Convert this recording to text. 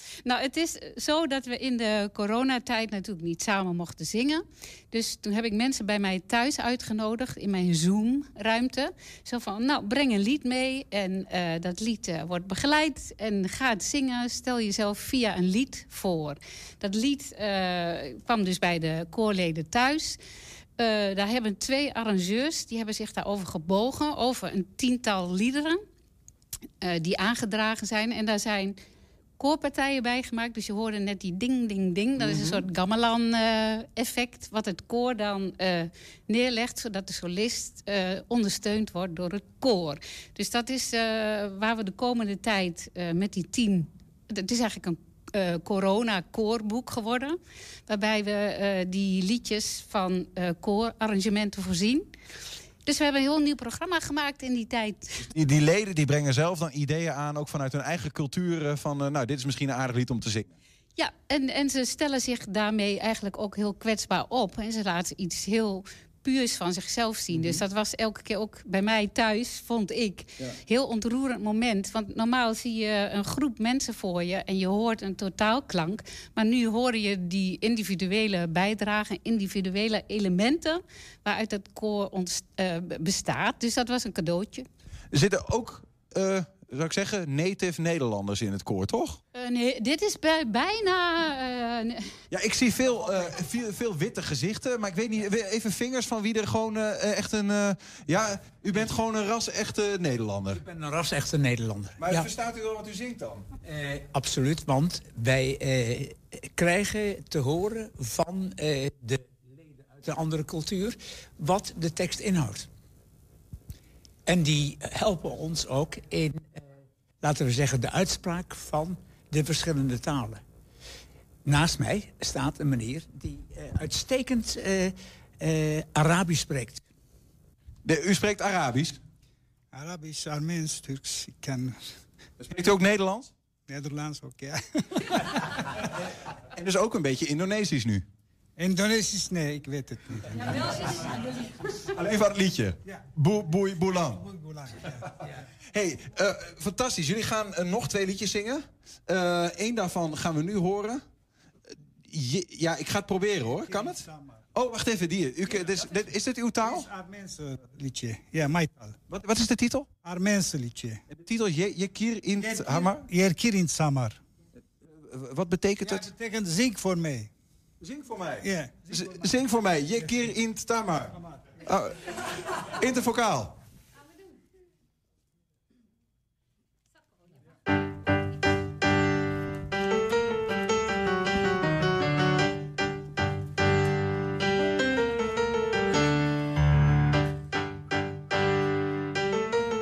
Nou, het is zo dat we in de coronatijd natuurlijk niet samen mochten zingen. Dus toen heb ik mensen bij mij thuis uitgenodigd in mijn Zoom-ruimte. Zo van, nou, breng een lied mee. En eh, dat lied eh, wordt begeleid en ga het zingen. Stel jezelf via een lied voor. Dat lied eh, kwam dus bij de koorleden thuis. Daar hebben twee arrangeurs, die hebben zich daarover gebogen. Over een tiental liederen die aangedragen zijn. En daar zijn koorpartijen bij gemaakt. Dus je hoorde net die ding, ding, ding. Dat is een soort gamelan-effect. wat het koor dan eh, neerlegt. Zodat de solist eh, ondersteund wordt door het koor. Dus dat is eh, waar we de komende tijd eh, met die tien... Het is eigenlijk een eh, corona-koorboek geworden. Waarbij we eh, die liedjes van eh koorarrangementen voorzien. Dus we hebben een heel nieuw programma gemaakt in die tijd. Die, die leden die brengen zelf dan ideeën aan, ook vanuit hun eigen cultuur. eh, Van, eh, nou, dit is misschien een aardig lied om te zingen. Ja, en, en ze stellen zich daarmee eigenlijk ook heel kwetsbaar op. En ze laten iets heel puurs van zichzelf zien. Dus dat was elke keer ook bij mij thuis, vond ik, Ja. heel ontroerend moment. Want normaal zie je een groep mensen voor je en je hoort een totaalklank. Maar nu hoor je die individuele bijdragen, individuele elementen... waaruit het koor ont- eh, bestaat. Dus dat was een cadeautje. Er zitten ook, eh, zou ik zeggen, native Nederlanders in het koor, toch? Eh, nee, dit is bij, bijna... eh, nee. Ja, ik zie veel, eh, veel, veel witte gezichten, maar ik weet niet, even vingers van wie er gewoon eh, echt een... eh, ja, u bent gewoon een ras-echte Nederlander. Ik ben een ras-echte Nederlander. Maar Ja. verstaat u wel wat u zingt dan? Eh, absoluut, want wij eh, krijgen te horen van eh, de leden uit een andere cultuur wat de tekst inhoudt. En die helpen ons ook in, eh, laten we zeggen, de uitspraak van de verschillende talen. Naast mij staat een meneer die eh, uitstekend eh, eh, Arabisch spreekt. u spreekt Arabisch? Arabisch, Armeens, Turks. Ik kan... Spreekt u ook Nederlands? Nederlands ook, ja. En dus ook een beetje Indonesisch nu. Indonesisch, nee, ik weet het niet. Alleen van het liedje. Ja. Boe, boei, boelang. Boelang, Hey, eh, fantastisch. Jullie gaan eh, nog twee liedjes zingen. Eén daarvan gaan we nu horen. Eh, je- ja, ik ga het proberen hoor. Kan het? Oh, wacht even. Die. U, is, dit, is dit uw taal? Armeense liedje. Ja, mijn taal. Wat, wat is de titel? Armeense liedje. De titel Je, Jekir in het Hamar. Yerkir in Samar. Wat betekent Ja, het? dat betekent zing voor mij. Zing voor mij? Ja. Zing voor mij. Jekir in het Hamar. Oh, intervocaal.